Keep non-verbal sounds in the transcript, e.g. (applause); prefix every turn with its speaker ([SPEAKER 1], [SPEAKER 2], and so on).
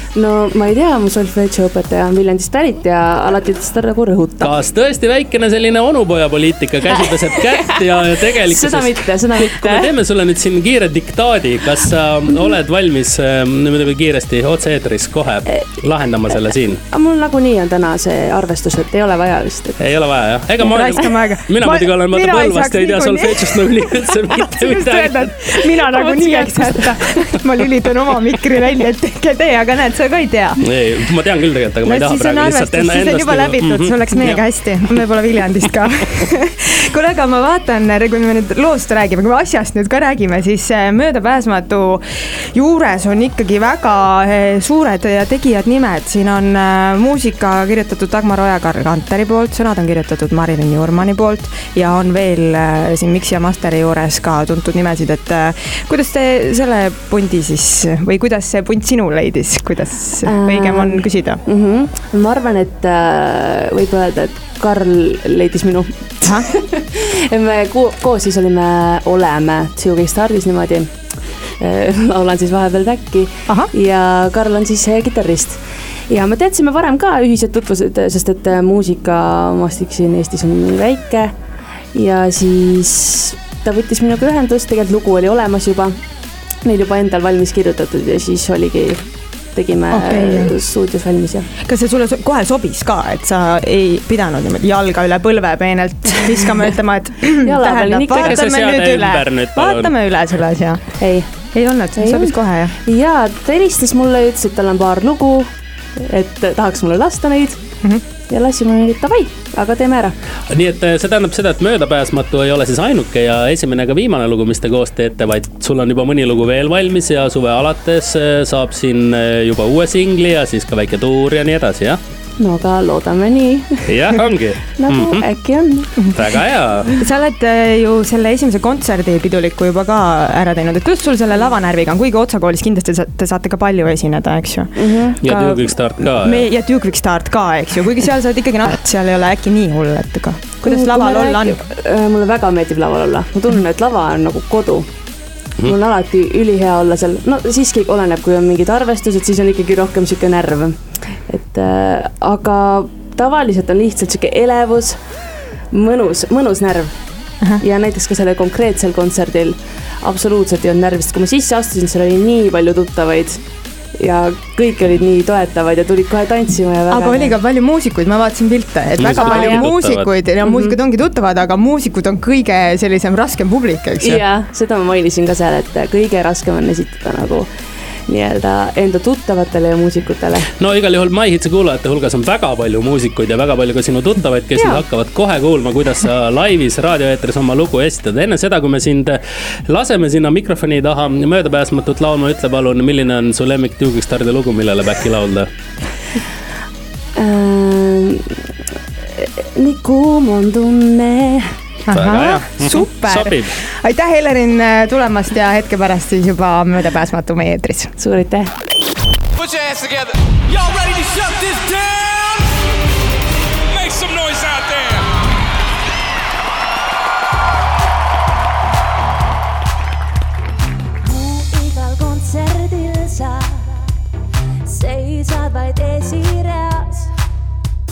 [SPEAKER 1] no ma ei tea, mu solfedžo õpetaja on Viljandist pärit ja alati ta seda nagu rõhutab.
[SPEAKER 2] kas tõesti väikene selline onupojapoliitika, käsi peseb (laughs) kätt ja, ja tegelikkuses.
[SPEAKER 1] seda mitte, seda mitte.
[SPEAKER 2] kui me teeme sulle nüüd siin kiire diktaadi, kas sa oled valmis äh, kiiresti otse-eetris kohe lahendama selle siin?
[SPEAKER 1] mul nagunii on täna see arvestus, et ei ole vaja vist et....
[SPEAKER 2] ei ole vaja jah, ega ma. mina muidugi olen vaata Põlvast ja ei tea solfedžost nagunii üldse mitte midagi
[SPEAKER 3] mina nagunii ei hätta. ma lülitan oma mikri välja, et tehke te, aga näed, sa ka ei tea.
[SPEAKER 2] ei, ma tean küll tegelikult, aga ma ei taha praegu lihtsalt enda,
[SPEAKER 3] endast. siis on juba läbitud mm, -hmm. sul läks meiega hästi, võib-olla Viljandist ka (laughs) kuule, aga ma vaatan, kui me nüüd loost räägime, kui me asjast nüüd ka räägime, siis eh, möödapääsmatu juures on ikkagi väga eh, suured ja tegijad nimed, siin on muusika kirjutatud Dagmar Ojakar-Kanteri poolt, sõnad on kirjutatud Marilyn Jurmani poolt ja on veel siin Mixi ja Masteri juures ka tuntud nimesid, et äh, kuidas te selle pundi siis või kuidas see punt sinul leidis, kuidas kuidas õigem on küsida?
[SPEAKER 1] mm? -hmm. ma arvan, et äh, võib öelda, et Karl leidis minu. (laughs) Me koos siis olime, oleme Tsugi stardis niimoodi. Laulan siis vahepeal täkki ja Karl on siis kitarrist. Ja me teadsime varem ka ühised tutvused, sest et muusikamaastik siin Eestis on nii väike. Ja siis ta võttis minuga ühendust, tegelikult lugu oli olemas juba, neil juba endal valmis kirjutatud ja siis oligi tegime okay. stuudios valmis ja.
[SPEAKER 3] kas see sulle kohe sobis ka, et sa ei pidanud niimoodi jalga üle põlve peenelt (laughs) viskama, ütlema, et (clears throat) tähendab, vaatame nüüd üle, vaatame üle selle asja.
[SPEAKER 1] ei.
[SPEAKER 3] ei olnud, sobis kohe jah?
[SPEAKER 1] jaa, ta helistas mulle, ütles, et tal on paar lugu, et tahaks mulle lasta neid mm. -hmm ja lasime davai, aga teeme ära.
[SPEAKER 2] nii et eh, see tähendab seda, et Möödapääsmatu ei ole siis ainuke ja esimene ega viimane lugu, mis te koos teete, vaid sul on juba mõni lugu veel valmis ja suve alates eh, saab siin eh, juba uue singli ja siis ka väike tuur ja nii edasi, jah
[SPEAKER 1] no aga loodame nii.
[SPEAKER 2] jah, ongi (laughs)
[SPEAKER 1] nagu mm -hmm. äkki on.
[SPEAKER 2] väga hea.
[SPEAKER 3] sa oled äh, ju selle esimese kontserdi piduliku juba ka ära teinud, et kuidas sul selle lavanärviga on, kuigi Otsa koolis kindlasti te saate ka palju esineda, eks ju mm.
[SPEAKER 2] -hmm. ja Duke Quick Start ka.
[SPEAKER 3] me ja Duke Quick Start ka, eks ju, kuigi seal sa oled ikkagi, noh, seal ei ole äkki nii hull, et ega. kuidas laval olla on?
[SPEAKER 1] Äh, mulle väga meeldib laval olla, ma tunnen, et lava on nagu kodu mul on alati ülihea olla seal, no siiski oleneb, kui on mingid arvestused, siis on ikkagi rohkem sihuke närv. Et äh, aga tavaliselt on lihtsalt sihuke elevus, mõnus, mõnus närv. ja näiteks ka sellel konkreetsel kontserdil absoluutselt ei olnud närvi, sest kui ma sisse astusin, seal oli nii palju tuttavaid ja kõik olid nii toetavad ja tulid kohe tantsima ja
[SPEAKER 3] väga. aga oli ka palju muusikuid, ma vaatasin pilte, et väga palju jah. muusikuid ja muusikud mm -hmm. ongi tuttavad, aga muusikud on kõige sellisem raskem publik, eks
[SPEAKER 1] ju. jah, seda ma mainisin ka seal, et kõige raskem on esitada nagu nii-öelda enda tuttavatele ja muusikutele.
[SPEAKER 2] no igal juhul My Hitsi kuulajate hulgas on väga palju muusikuid ja väga palju ka sinu tuttavaid, kes nüüd hakkavad kohe kuulma, kuidas sa laivis raadioeetris oma lugu esitad. enne seda, kui me sind laseme sinna mikrofoni taha möödapääsmatut laulma, ütle palun, milline on su lemmik Duke Stardi lugu, millele back'i laulda
[SPEAKER 1] äh,? nii kuum on tunne.
[SPEAKER 3] Super, aitäh, Helerin tulemast ja hetke pärast siis juba möödapääsmatu meie eetris.
[SPEAKER 1] suur aitäh.
[SPEAKER 4] Put your hands together. Y'all ready to shut this down?